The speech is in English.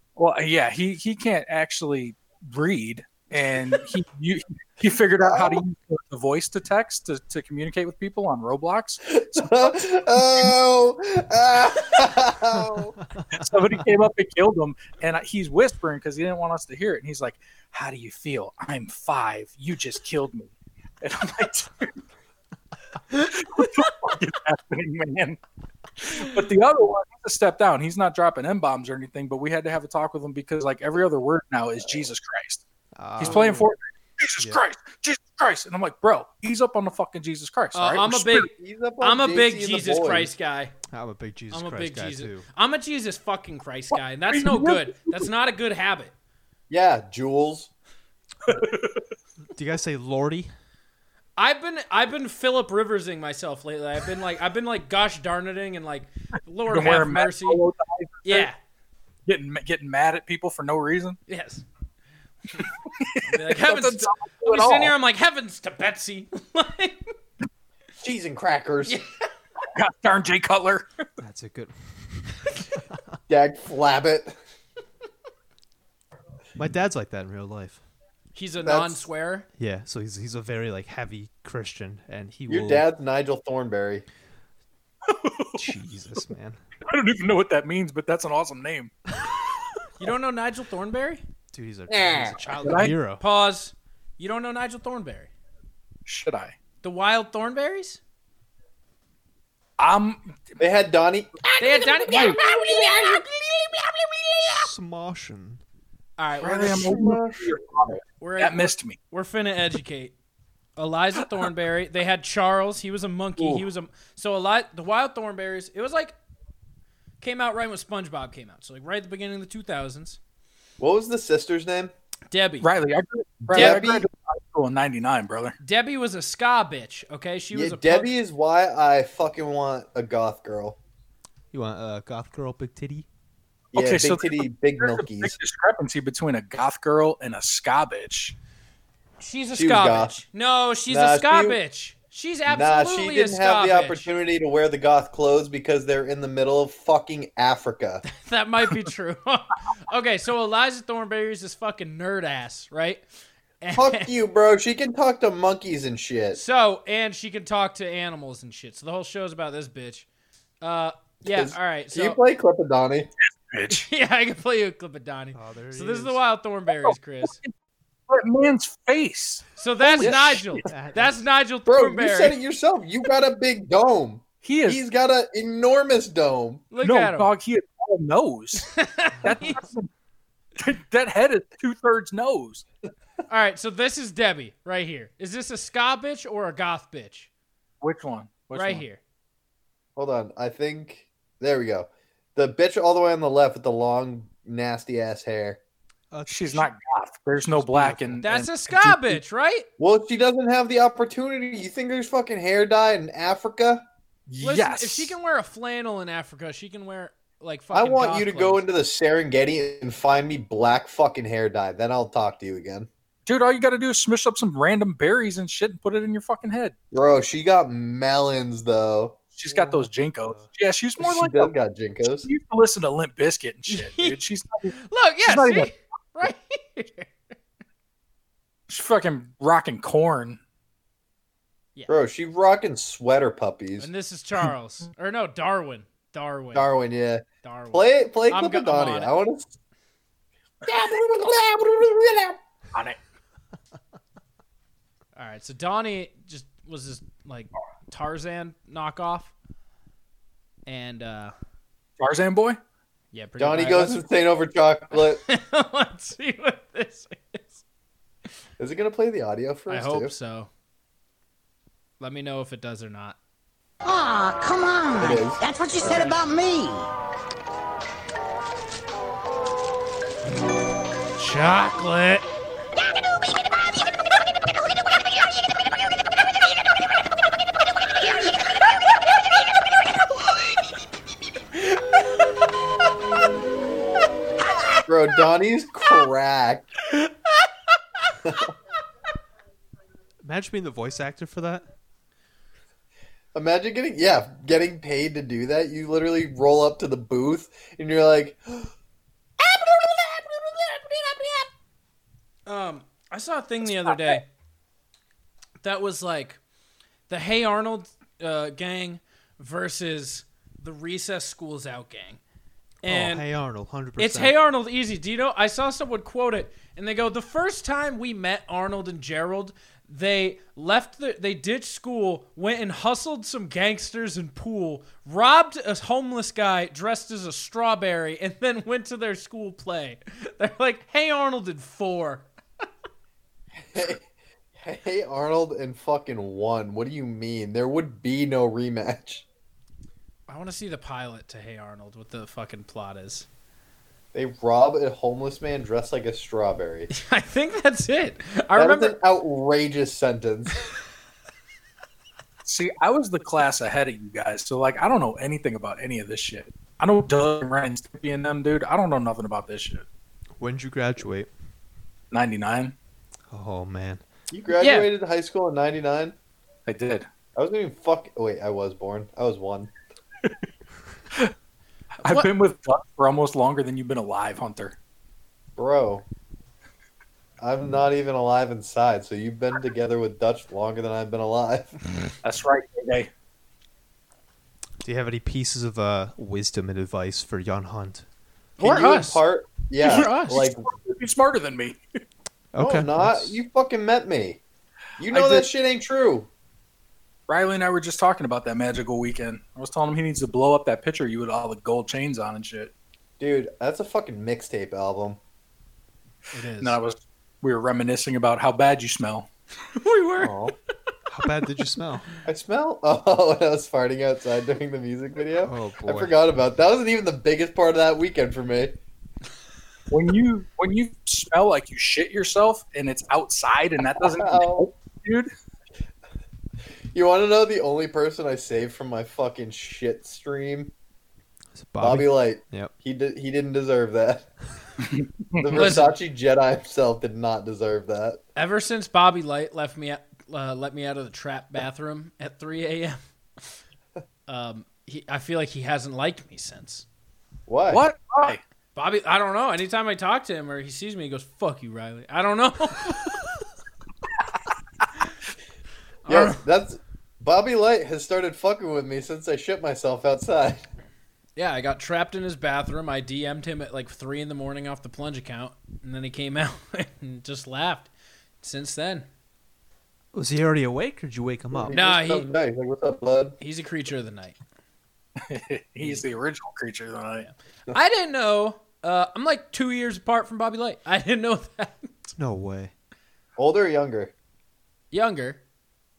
Well, yeah, he he can't actually read, and he you, he figured out how to use the voice to text to, to communicate with people on Roblox. oh, oh. Somebody came up and killed him, and I- he's whispering because he didn't want us to hear it. And he's like, "How do you feel? I'm five. You just killed me." And I'm like, "Dude, "What the fuck is happening, man?" But the other one, he's a step down. He's not dropping n bombs or anything. But we had to have a talk with him because like every other word now is Jesus Christ. Oh. He's Oh. playing Fortnite. Jesus Yeah. Christ, Jesus Christ, and I'm like, bro, he's up on the fucking Jesus Christ. Uh, all right? I'm We're a big, He's up I'm on a JC big and the Jesus boys. Christ guy. I'm a big Jesus I'm a Christ big guy Jesus. too. I'm a Jesus fucking Christ guy, and that's Wait, no what? good. That's not a good habit. Yeah, Jules. Do you guys say Lordy? I've been I've been Philip Riversing myself lately. I've been like I've been like gosh darniting and like Lord gonna wear have a mask mercy. all over the eyes, Yeah. getting getting mad at people for no reason. Yes. I'll be like, heavens Nothing's to, I'll wrong with be it all. sitting here. I'm like heavens to Betsy. Like, Cheese and crackers. Yeah. God darn Jay Cutler. That's a good. Dag flabbit. My dad's like that in real life. he's a That's- non-swearer. Yeah, so he's he's a very like heavy Christian, and he Your will. dad's Nigel Thornberry. Jesus, man, I don't even know what that means, but that's an awesome name. You don't know Nigel Thornberry? dude, he's a, he's a childhood Right? hero. Pause. You don't know Nigel Thornberry? Should I? The Wild Thornberries? I'm They had Donnie. They had done it. Smoshin. All right, I we're, am over here. we're that missed me. We're finna educate. Eliza Thornberry. They had Charles. He was a monkey. He was a so a lot. The Wild Thornberries. It was like came out right when SpongeBob came out. So like right at the beginning of the 2000s. What was the sister's name? Debbie. Riley, I, grew- Riley, I Debbie- graduated high school in '99, brother. Debbie was a ska bitch. Okay, she Yeah, was a Debbie punk- is why I fucking want a goth girl. You want a uh, goth girl, big titty? Yeah, Okay, big so- titty, big There's a big milkies. discrepancy between a goth girl and a ska bitch. She's a she was ska goth. bitch. No, she's Nah, a ska she- bitch. She's Nah, absolutely she a didn't have scoff the bitch. opportunity to wear the goth clothes because they're in the middle of fucking Africa. That might be true. okay, so Eliza Thornberry's this fucking nerd ass, right? And- Fuck you, bro. She can talk to monkeys and shit. So, and she can talk to animals and shit. So the whole show's about this bitch. Uh, yeah. Is- All right. Do you So play Clipidani? bitch. yeah, I can play you a clip of Donnie. Oh, there so he this is the is. Wild Oh. Thornberries, Chris. That man's face. So that's Holy Nigel. That That's is- Nigel Bro, you said Thornberry. it yourself. You got a big dome. He is He's got an enormous dome. Look no at him. dog. He is all nose. That that head is two thirds nose. all right. So this is Debbie right here. Is this a ska bitch or a goth bitch? Which one? Which right one? here. Hold on. I think there we go. The bitch all the way on the left with the long, nasty ass hair. Uh, She's not goth. There's no black and That's and- a ska bitch, right? Well, she doesn't have the opportunity. You think there's fucking hair dye in Africa? Listen, yes. If she can wear a flannel in Africa, she can wear like I fucking. want goth you to go clothes. into the Serengeti and find me black fucking hair dye. Then I'll talk to you again. dude, all you got to do is smush up some random berries and shit and put it in your fucking head. Bro, she got melons though. She's got those jinkos. Yeah, she's more she like does a- got she jinkos. used to listen to Limp Biscuit and shit, dude. She's not- Look, yeah, She's not see? even- right here. she's fucking rocking corn. Bro, she rocking sweater puppies. And this is Charles, or no, Darwin, Darwin, Darwin, yeah. Darwin. Play play I'm go- I'm on Clipidani. it. I want to. On it. All right, so Donnie just was this like Tarzan knockoff, and uh Tarzan boy. yeah, pretty Donnie all right, goes insane over chocolate. Let's, let's see what this is. Is it gonna play the audio for I us too? hope so. Let me know if it does or not. Aw, Ah, come It is. on. That's what you said about me. Chocolate. Bro, Donnie's cracked. Imagine being the voice actor for that. Oh, Imagine getting yeah, getting paid to do that. You literally roll up to the booth and you're like, Um, I saw a thing the other day that was like the Hey Arnold uh, gang versus the Recess Schools Out gang, and oh, hey Arnold, hundred percent. It's Hey Arnold Easy. Do you know? I saw someone quote it, and they go, "The first time we met Arnold and Gerald, they left the, they ditched school, went and hustled some gangsters in pool, robbed a homeless guy dressed as a strawberry, and then went to their school play. They're like, Hey Arnold in four. "Hey Arnold and fucking won." What do you mean? There would be no rematch. I want to see the pilot to Hey Arnold. What the fucking plot is? They rob a homeless man dressed like a strawberry. I think that's it. I That is remember. an outrageous sentence. See, I was the class ahead of you guys, so like I don't know anything about any of this shit. I know Doug and Ryan Stimpy and them, dude. I don't know nothing about this shit. When did you graduate? Ninety nine, Oh man, You graduated high school in '99. I did. I wasn't even fuck. Wait, I was born. I was one. I've What? been with Doug for almost longer than you've been alive, Hunter. Bro, I'm not even alive inside, so you've been together with Dutch longer than I've been alive. That's right. Day. do you have any pieces of uh, wisdom and advice for Jan Hunt? Can Or you us. impart- yeah, Or us. like You're smarter than me. okay. no, not that's- you fucking met me. You I know did. that shit ain't true. Riley and I were just talking about that magical weekend. I was telling him he needs to blow up that picture you with all the gold chains on and shit. Dude, that's a fucking mixtape album. It is. And then I was we were reminiscing about how bad you smell. we were. Aw. How bad did you smell? I smell. Oh, when I was farting outside during the music video. Oh boy. I forgot about that. Wasn't even the biggest part of that weekend for me. When you when you smell like you shit yourself and it's outside and that doesn't even Ow. help, dude. You want to know the only person I saved from my fucking shit stream? Is it Bobby, Bobby. Light. Yep. He did. He didn't deserve that. the Listen. Versace Jedi himself did not deserve that. Ever since Bobby Light left me uh, let me out of the trap bathroom at 3 a.m. Um, he, I feel like he hasn't liked me since. Why? What? Why? Bobby, I don't know. Anytime I talk to him or he sees me, he goes, "Fuck you, Riley." I don't know. Yeah, that's Bobby Light has started fucking with me since I shit myself outside. yeah, I got trapped in his bathroom. I DM'd him at like three in the morning off the plunge account, and then he came out and just laughed. Since then, Was he already awake, or did you wake him up? Nah, He's he- so nice. Like, what's up, bud? he's a creature of the night. He's the original creature that I am. I didn't know. Uh, I'm like two years apart from Bobby Light. I didn't know that. No way. Older or younger? Younger.